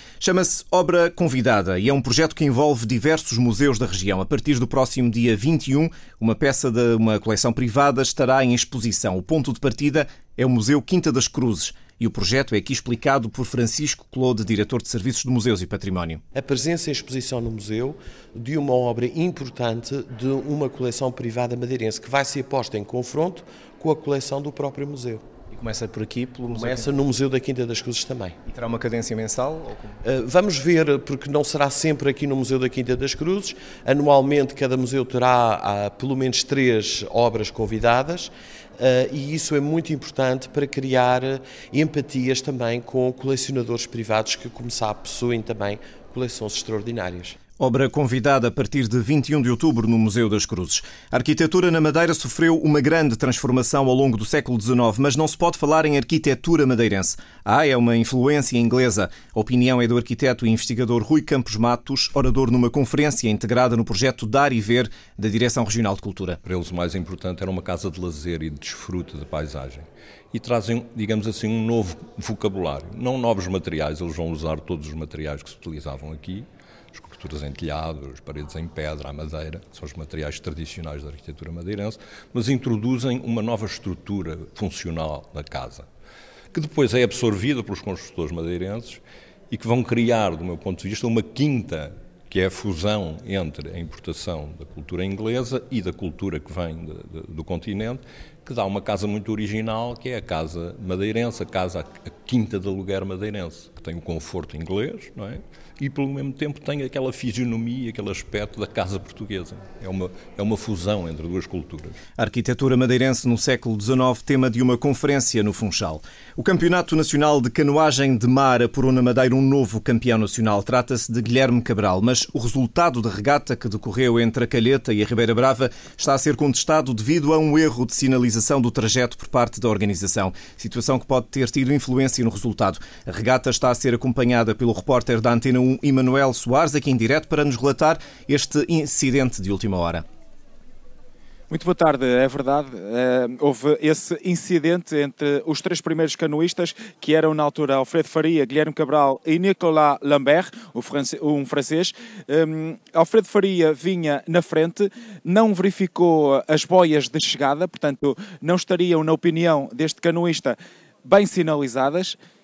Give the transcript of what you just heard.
Chama-se Obra Convidada e é um projeto que envolve diversos museus da região. A partir do próximo dia 21, uma peça de uma coleção privada estará em exposição. O ponto de partida é o Museu Quinta das Cruzes. E o projeto é aqui explicado por Francisco Claude, diretor de Serviços de Museus e Património. A presença em exposição no museu de uma obra importante de uma coleção privada madeirense que vai ser posta em confronto com a coleção do próprio museu. E começa por aqui, pelo Começa no Museu da Quinta das Cruzes também. E terá uma cadência mensal? Uh, vamos ver, porque não será sempre aqui no Museu da Quinta das Cruzes. Anualmente, cada museu terá uh, pelo menos três obras convidadas. Uh, e isso é muito importante para criar empatias também com colecionadores privados que, como sabe, possuem também coleções extraordinárias. Obra convidada a partir de 21 de outubro no Museu das Cruzes. A arquitetura na Madeira sofreu uma grande transformação ao longo do século XIX, mas não se pode falar em arquitetura madeirense. Ah, é uma influência inglesa. A opinião é do arquiteto e investigador Rui Campos Matos, orador numa conferência integrada no projeto Dar e Ver da Direção Regional de Cultura. Para eles o mais importante era uma casa de lazer e de desfrute de paisagem. E trazem, digamos assim, um novo vocabulário. Não novos materiais, eles vão usar todos os materiais que se utilizavam aqui, esculturas em telhado, paredes em pedra, a madeira, são os materiais tradicionais da arquitetura madeirense, mas introduzem uma nova estrutura funcional na casa, que depois é absorvida pelos construtores madeirenses e que vão criar, do meu ponto de vista, uma quinta que é a fusão entre a importação da cultura inglesa e da cultura que vem de, de, do continente, que dá uma casa muito original, que é a casa madeirense, a casa, a quinta de aluguer madeirense, que tem o conforto inglês, não é? e, pelo mesmo tempo, tem aquela fisionomia, aquele aspecto da casa portuguesa. É uma, é uma fusão entre duas culturas. A arquitetura madeirense no século XIX, tema de uma conferência no Funchal. O Campeonato Nacional de Canoagem de Mar apurou na Madeira um novo campeão nacional. Trata-se de Guilherme Cabral, mas o resultado da regata que decorreu entre a Calheta e a Ribeira Brava está a ser contestado devido a um erro de sinalização do trajeto por parte da organização. Situação que pode ter tido influência no resultado. A regata está a ser acompanhada pelo repórter da Antena 1, Emanuel Soares, aqui em direto, para nos relatar este incidente de última hora. Muito boa tarde, é verdade. Eh, houve esse incidente entre os três primeiros canoístas, que eram na altura Alfredo Faria, Guilherme Cabral e Nicolas Lambert, um francês. Um, Alfredo Faria vinha na frente, não verificou as boias de chegada, portanto, não estariam, na opinião deste canoísta, bem sinalizadas